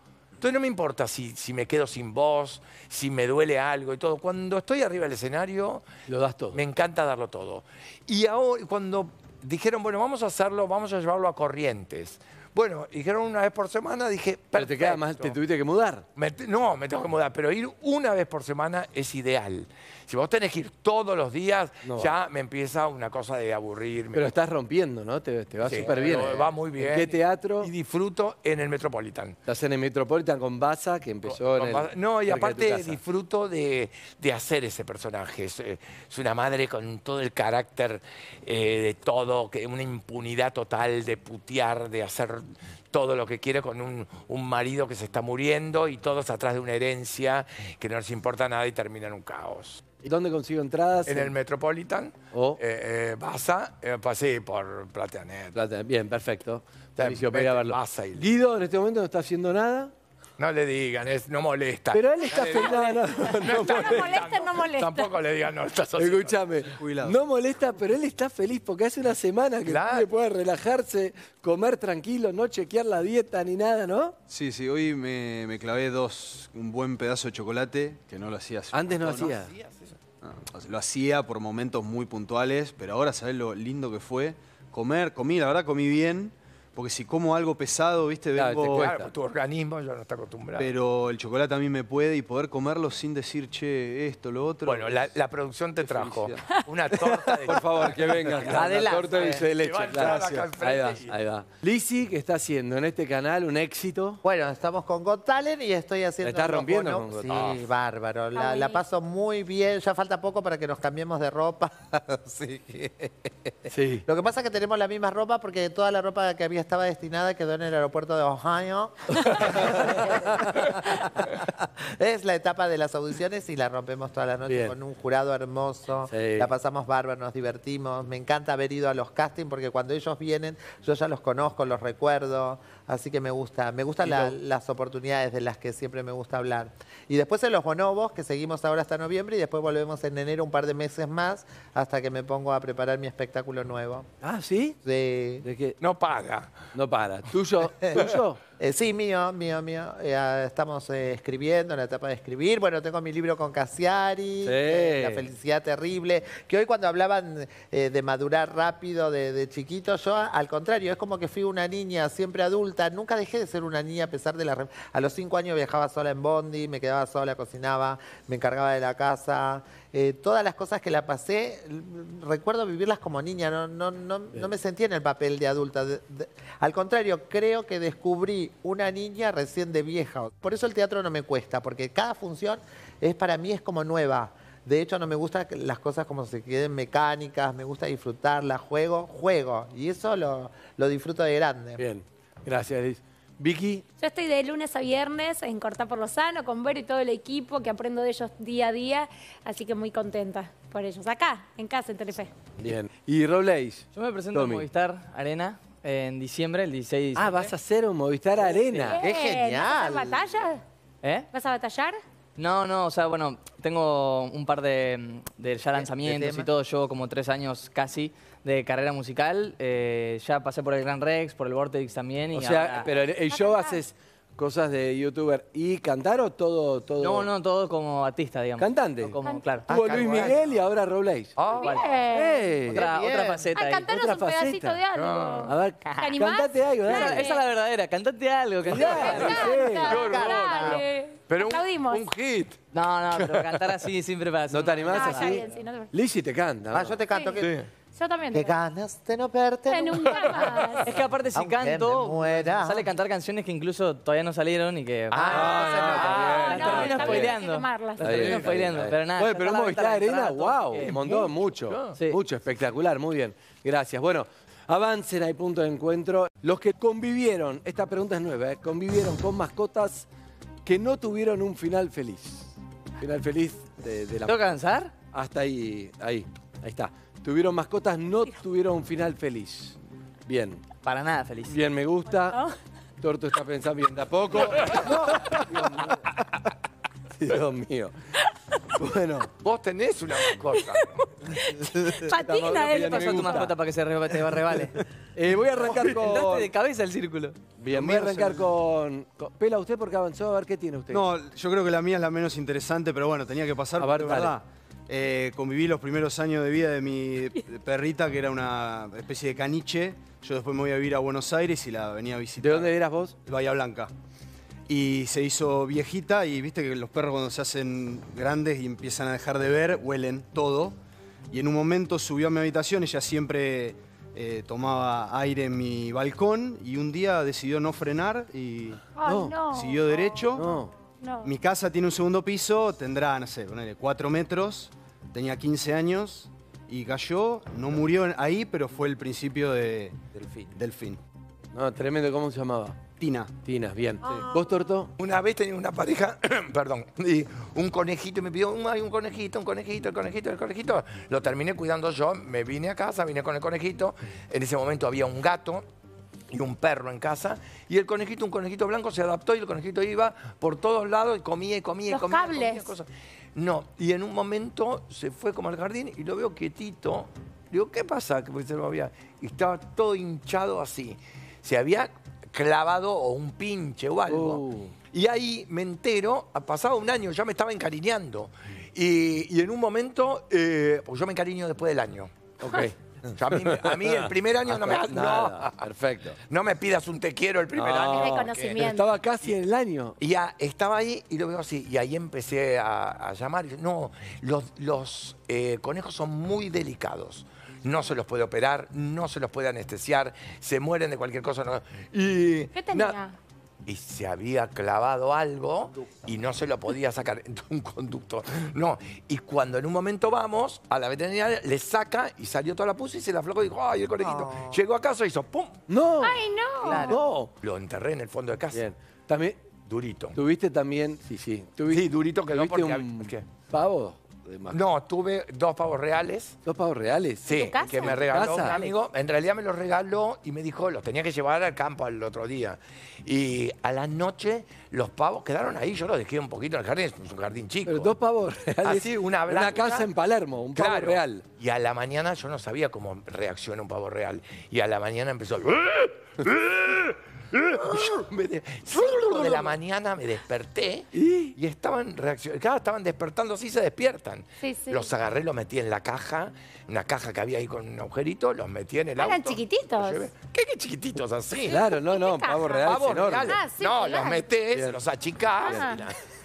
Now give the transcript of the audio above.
Entonces no me importa si, si me quedo sin voz, si me duele algo y todo. Cuando estoy arriba del escenario, Lo das todo. me encanta darlo todo. Y ahora, cuando dijeron, bueno, vamos a hacerlo, vamos a llevarlo a Corrientes. Bueno, dijeron una vez por semana, dije, Pero te queda más, te tuviste que mudar. Me no, me tengo que mudar, pero ir una vez por semana es ideal. Si vos tenés que ir todos los días, No ya me empieza una cosa de aburrirme. Pero estás rompiendo, ¿no? Te, te va Sí, súper bien. Va muy bien. ¿En qué teatro? Y disfruto en el Metropolitan. Estás en el Metropolitan con Baza, que empezó en el. No, y de aparte disfruto de, de hacer ese personaje. Es, eh, es una madre con todo el carácter eh, de todo, que una impunidad total de putear, de hacer todo lo que quiere con un, un marido que se está muriendo y todos atrás de una herencia que no les importa nada y termina en un caos. ¿Y dónde consigo entradas? En el Metropolitan, O- eh, eh, Baza, eh, pasé por Plateanet. Plata. Bien, perfecto. Vete, verlo. Baza y- Guido en este momento no está haciendo nada. No le digan, es, no molesta. Pero él está feliz. No, no, no, No No molesta, no molesta. Tampoco le digan, no estás haciendo Escúchame, no molesta, pero él está feliz porque hace una semana que Claro. le puede relajarse, comer tranquilo, no chequear la dieta ni nada, ¿no? Sí, sí, hoy me, me clavé dos, un buen pedazo de chocolate, que no lo hacía hace Antes no montón, hacía. Lo hacía por momentos muy puntuales, pero ahora sabés lo lindo que fue comer, comí, la verdad comí bien, porque si como algo pesado, viste, Claro, te vengo, cuesta. Claro, tu organismo ya no está acostumbrado. pero el chocolate a mí me puede y poder comerlo sin decir, che, esto, lo otro. bueno, la, la producción te trajo felicidad. una torta de Por favor, que venga. Adelante. La torta de dulce de leche. claro. Ahí va, ahí va. Lizzy, que está haciendo en este canal un éxito. Bueno, estamos con Got Talent y estoy haciendo. La estás rompiendo con Got Sí, Talent. bárbaro. La, Ah, la buenísimo. paso muy bien. Ya falta poco para que nos cambiemos de ropa. sí. Sí. Lo que pasa es que tenemos la misma ropa porque toda la ropa que había estaba destinada quedó en el aeropuerto de Ohio. es la etapa de las audiciones y la rompemos toda la noche Bien. con un jurado hermoso. Sí. La pasamos bárbaro, nos divertimos. Me encanta haber ido a los castings porque cuando ellos vienen yo ya los conozco, los recuerdo. Así que me gusta, me gustan la- las oportunidades de las que siempre me gusta hablar. Y después en los bonobos, que seguimos ahora hasta noviembre y después volvemos en enero un par de meses más hasta que me pongo a preparar mi espectáculo nuevo. Ah, ¿sí? De, ¿De qué? No paga. No para. ¿Tuyo? ¿Tuyo? Eh, sí, mío, mío, mío. Eh, ah, estamos eh, escribiendo, en la etapa de escribir. Bueno, tengo mi libro con Cassiari, Sí. La felicidad terrible, que hoy cuando hablaban de madurar rápido de, de chiquito, yo al contrario, es como que fui una niña siempre adulta. Nunca dejé de ser una niña a pesar de la... A los cinco años viajaba sola en Bondi, me quedaba sola, cocinaba, me encargaba de la casa. Todas las cosas que la pasé, l- recuerdo vivirlas como niña, no, no, no, no me sentía en el papel de adulta. De- de- al contrario, creo que descubrí una niña recién de vieja. Por eso el teatro no me cuesta, porque cada función es para mí es como nueva. De hecho, no me gustan que las cosas como se queden mecánicas, me gusta disfrutarlas, juego, juego. Y eso lo, lo disfruto de grande. Bien. Gracias, Liz. Vicky, Yo estoy de lunes a viernes en Cortar por lo Sano con Ver y todo el equipo que aprendo de ellos día a día, así que muy contenta por ellos. Acá, en casa, en Telefe. bien. ¿Y Robleis? Yo me presento Tommy. en Movistar Arena en diciembre, el 16 de Ah, diciembre. vas a hacer un Movistar Arena. ¡Qué genial! ¿Vas a batalla? ¿Eh? ¿Vas a batallar? No, no, o sea, bueno, tengo un par de, de ya lanzamientos y todo. Llevo como tres años casi de carrera musical. Eh, ya pasé por el Gran Rex, por el Vortex también. Y O sea, ahora- pero el show haces cosas de youtuber y cantar o todo, todo. No, no, todo como artista, digamos. Cantante. No como, claro. Tuvo Ah, Luis. Miguel y ahora. Ah, Igual. Bien. ¡Eh! Otra, Qué otra faceta Ah, ahí. cantanos otra un pedacito faceta. de algo. A ver, ¿Te cantate algo, Esa, dale. esa es la verdadera, cantate algo. cantate algo. sí. Qué. Pero un, un hit. No, no, pero cantar así sin preparación. ¿No te animás No, está así? bien, sí, no te- Lizzy te canta. Ah, yo te canto. Sí. que- Yo también. Qué te- ganas de no verte. Eh, nunca más. Es que aparte si Aunque canto, me muera. sale cantar canciones que incluso todavía no salieron y que... Ah, No, las no, termino está bien, hay que spoileando. quemarlas. Las Está bien, termino está bien, spoileando, está pero nada. Bueno, ya pero está la la Arena, entrada, todo, wow, un montón, mucho. Sí. Mucho, espectacular, muy bien. Gracias. Bueno, avancen, hay punto de encuentro. Los que convivieron, esta pregunta es nueva, ¿eh? convivieron con mascotas que no tuvieron un final feliz. Final feliz de, de la ¿Tengo que avanzar? Hasta ahí, ahí, ahí está. Tuvieron mascotas, no tuvieron un final feliz. Bien, Para nada feliz. bien, me gusta. Torto está pensando bien de a poco. Dios mío. Dios mío. Bueno, Vos tenés una mascota. Patina él. Pasó tu mascota para que se re- te revale. eh, voy a arrancar Entraste con. de cabeza el círculo. Bien, voy a arrancar con, con- Pela, ¿usted por qué avanzó? A ver qué tiene usted. No, yo creo que la mía es la menos interesante, pero bueno, tenía que pasar. A ver, porque, dale. verdad. Eh, conviví los primeros años de vida de mi perrita, que era una especie de caniche. Yo después me voy a vivir a Buenos Aires y la venía a visitar. ¿De dónde eras vos? Bahía Blanca. Y se hizo viejita y viste que los perros cuando se hacen grandes y empiezan a dejar de ver, huelen todo. Y en un momento subió a mi habitación, ella siempre eh, tomaba aire en mi balcón y un día decidió no frenar y Ay, No, no. siguió derecho. No. No. Mi casa tiene un segundo piso, tendrá, no sé, ponele, 4 metros, tenía 15 años y cayó, no murió ahí, pero fue el principio de, Del fin. del fin. No, tremendo, ¿cómo se llamaba? Tina. Tina, bien. Ah. ¿Vos, Torto? Una vez tenía una pareja, perdón, y un conejito y me pidió, "Mm, hay un conejito, un conejito, el conejito, el conejito. Lo terminé cuidando yo, me vine a casa, vine con el conejito. En ese momento había un gato y un perro en casa. Y el conejito, un conejito blanco, se adaptó y el conejito iba por todos lados y comía y comía y Los comía. cables. comía cosas. No, y en un momento se fue como al jardín y lo veo quietito. Digo, ¿qué pasa? Que pues se lo había. Y estaba todo hinchado así. Se había clavado o un pinche o algo. Uh. Y ahí me entero, ha pasado un año, ya me estaba encariñando. Y, y en un momento, eh, porque yo me encariño después del año. Ok. A, mí, a mí el primer año no me, Nada, no, perfecto. no me pidas un te quiero el primer No, año. Es Pero reconocimiento. estaba casi en el año. Y ya estaba ahí y lo veo así. Y ahí empecé a, a llamar. y yo, No, los, los eh, conejos son muy delicados. No se los puede operar, no se los puede anestesiar, se mueren de cualquier cosa. no. Y, ¿Qué tenía? na- y se había clavado algo y no se lo podía sacar. Un conducto. No. Y cuando en un momento vamos a la veterinaria, le saca y salió toda la pus y se la aflojó y dijo, ¡ay, el conejito! Llegó a casa y hizo ¡pum! No. Ay, no. No. Lo enterré en el fondo de casa. Bien. También, Durito. tuviste también, sí, sí. Tuviste, Sí, durito quedó tuviste porque un pavo de. No, tuve dos pavos reales. ¿Dos pavos reales? Sí, casa? que me regaló ¿Casa? un amigo. En realidad me los regaló y me dijo, los tenía que llevar al campo al otro día. Y a la noche los pavos quedaron ahí. Yo los dejé un poquito en el jardín, es un jardín chico. Pero dos pavos reales. Así, una blanca. casa en Palermo, un pavo Claro. real. Y a la mañana yo no sabía cómo reacciona un pavo real. Y a la mañana empezó. Me de, cinco de la mañana me desperté ¿Y? y estaban reaccionando. Claro, estaban despertando así, se despiertan. Sí, sí. Los agarré, los metí en la caja, una caja que había ahí con un agujerito, los metí en el Ah, auto. eran chiquititos. ¿Qué, qué chiquititos así? Claro, no, no, ¿Qué pavo real enorme. reales. Ah, sí, no, claro. los metés, Bien. los achicás.